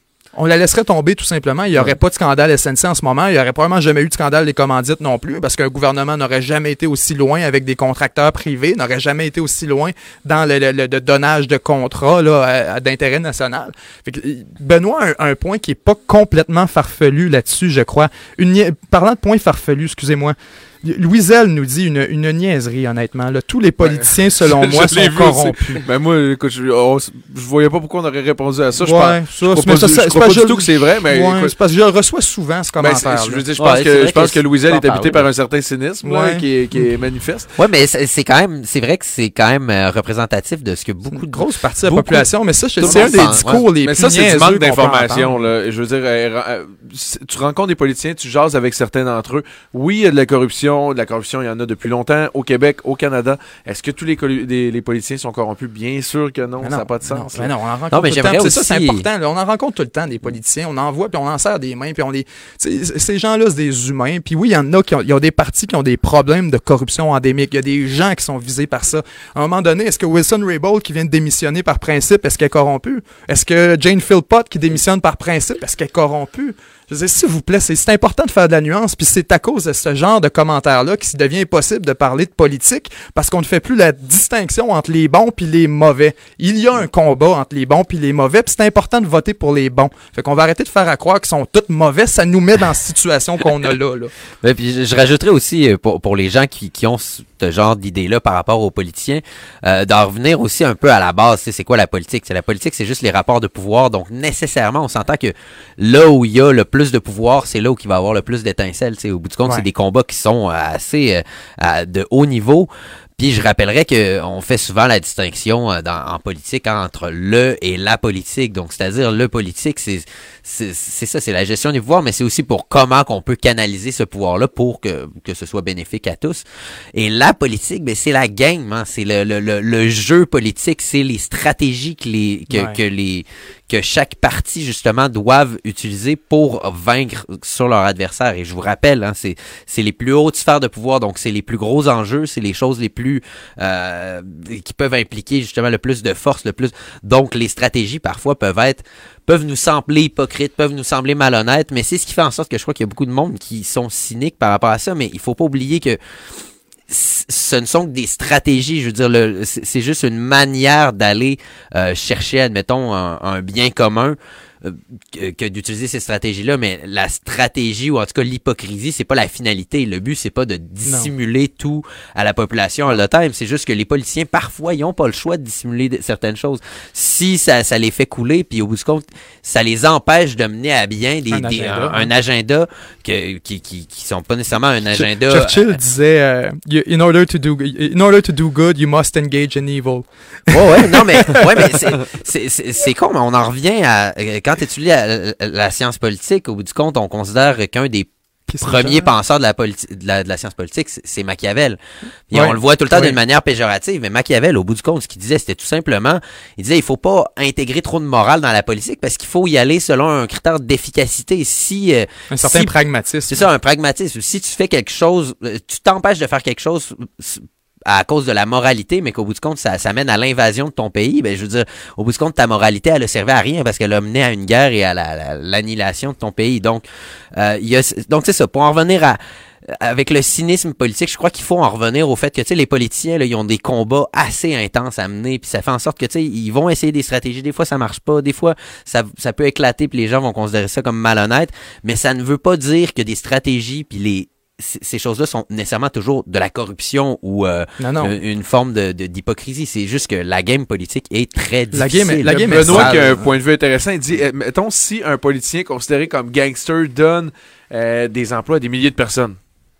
on la laisserait tomber tout simplement. Il n'y aurait pas de scandale SNC en ce moment. Il n'y aurait probablement jamais eu de scandale des commandites non plus, parce qu'un gouvernement n'aurait jamais été aussi loin avec des contracteurs privés, n'aurait jamais été aussi loin dans le, donnage de contrats d'intérêt national. Benoît a un, point qui n'est pas complètement farfelu là-dessus, je crois. Une, parlant de points farfelus, excusez-moi. Louiselle nous dit une, une niaiserie, honnêtement. Là. Tous les politiciens, selon moi, sont corrompus. Ben moi, écoute, je, je, voyais pas pourquoi on aurait répondu à ça. Je ouais, pense, ça, je pas, ça, pas, du tout que c'est vrai, mais ouais, c'est parce que je reçois souvent ce ben, commentaire. Ben, je, dire, je pense que je pense que, Louiselle est habité par un certain cynisme là, qui, est, qui est manifeste. Ouais, mais c'est quand même, c'est vrai que c'est quand même euh, représentatif de ce que beaucoup de grosses parties de la population. Mais ça, c'est un des discours les plus Mais ça, c'est du manque d'information. Je veux dire, euh, euh, tu rencontres des politiciens, tu jases avec certains d'entre eux. Oui, il y a de la corruption. De la corruption, il y en a depuis longtemps au Québec, au Canada. Est-ce que tous les, les, politiciens sont corrompus? Bien sûr que non, ça n'a pas de sens. Non, mais non, on en rencontre tout le temps. C'est ça, c'est important. On en rencontre tout le temps des politiciens. On en voit, puis on en sert des mains, puis on les... Ces gens-là, c'est des humains. Puis oui, il y en a qui ont, il y a des partis qui ont des problèmes de corruption endémique. Il y a des gens qui sont visés par ça. À un moment donné, est-ce que Wilson Raybould, qui vient de démissionner par principe, est-ce qu'elle est corrompue? Est-ce que Jane Philpott, qui démissionne par principe, est-ce qu'elle est corrompue? Je veux s'il vous plaît, c'est important de faire de la nuance, puis c'est à cause de ce genre de commentaires-là qu'il devient impossible de parler de politique, parce qu'on ne fait plus la distinction entre les bons puis les mauvais. Il y a un combat entre les bons puis les mauvais, puis c'est important de voter pour les bons. Fait qu'on va arrêter de faire à croire qu'ils sont tous mauvais, ça nous met dans la situation qu'on a là. là. puis je, rajouterais aussi, euh, pour, pour les gens qui, qui ont ce genre d'idées-là par rapport aux politiciens, euh, d'en revenir aussi un peu à la base. C'est quoi la politique? C'est la politique, c'est juste les rapports de pouvoir. Donc nécessairement, on s'entend que là où il y a le plus de pouvoir, c'est là où il va avoir le plus d'étincelles. Au bout du compte, c'est des combats qui sont assez euh, de haut niveau. Puis je rappellerai qu'on fait souvent la distinction euh, dans, en politique entre le et la politique. Donc, c'est-à-dire le politique, c'est c'est ça, c'est la gestion du pouvoir, mais c'est aussi pour comment qu'on peut canaliser ce pouvoir-là pour que, que ce soit bénéfique à tous. Et la politique, ben, c'est la game, hein, c'est le, le, le, jeu politique, c'est les stratégies que les que, que les que chaque parti justement doivent utiliser pour vaincre sur leur adversaire. Et je vous rappelle, hein, c'est c'est les plus hautes sphères de pouvoir, donc c'est les plus gros enjeux, c'est les choses les plus euh, qui peuvent impliquer justement le plus de force, le plus. Donc les stratégies parfois peuvent être peuvent nous sembler hypocrites, peuvent nous sembler malhonnêtes, mais c'est ce qui fait en sorte que je crois qu'il y a beaucoup de monde qui sont cyniques par rapport à ça, mais il faut pas oublier que ce ne sont que des stratégies. Je veux dire, c'est juste une manière d'aller euh, chercher, admettons, un, bien commun que, d'utiliser ces stratégies-là, mais la stratégie ou en tout cas l'hypocrisie, c'est pas la finalité. Le but, c'est pas de dissimuler tout à la population à le time. C'est juste que les policiers, parfois, ils ont pas le choix de dissimuler certaines choses. Si ça, ça les fait couler, puis au bout du compte, ça les empêche de mener à bien des, un, agenda, que, qui, qui, qui sont pas nécessairement un agenda. Churchill disait, euh, in order to do, in order to do good, you must engage in evil. Ouais, ouais, non, mais, ouais, mais c'est con, mais on en revient à, quand tu étudies la, la, science politique, au bout du compte, on considère qu'un des premiers penseurs de la, de la, science politique, c'est Machiavel. Et on le voit tout le temps d'une manière péjorative, mais Machiavel, au bout du compte, ce qu'il disait, c'était tout simplement, il disait, il faut pas intégrer trop de morale dans la politique parce qu'il faut y aller selon un critère d'efficacité. Si euh, un certain pragmatisme. C'est ça, un pragmatisme. Si tu fais quelque chose, euh, tu t'empêches de faire quelque chose à cause de la moralité, mais qu'au bout du compte, ça, ça mène à l'invasion de ton pays, ben, je veux dire, au bout du compte, ta moralité, elle ne servait à rien parce qu'elle a mené à une guerre et à l'annihilation de ton pays. Donc, euh, a, donc c'est ça. Pour en revenir à, avec le cynisme politique, je crois qu'il faut en revenir au fait que tu sais les politiciens là, ils ont des combats assez intenses à mener puis ça fait en sorte que tu sais ils vont essayer des stratégies, des fois ça marche pas, des fois ça, ça peut éclater puis les gens vont considérer ça comme malhonnête, mais ça ne veut pas dire que des stratégies puis les ces choses-là sont nécessairement toujours de la corruption ou euh, Une, forme de, d'hypocrisie. C'est juste que la game politique est très difficile. La game, la game Benoît qui a un point de vue intéressant. Il dit, eh, mettons, si un politicien considéré comme gangster donne euh, des emplois à des milliers de personnes,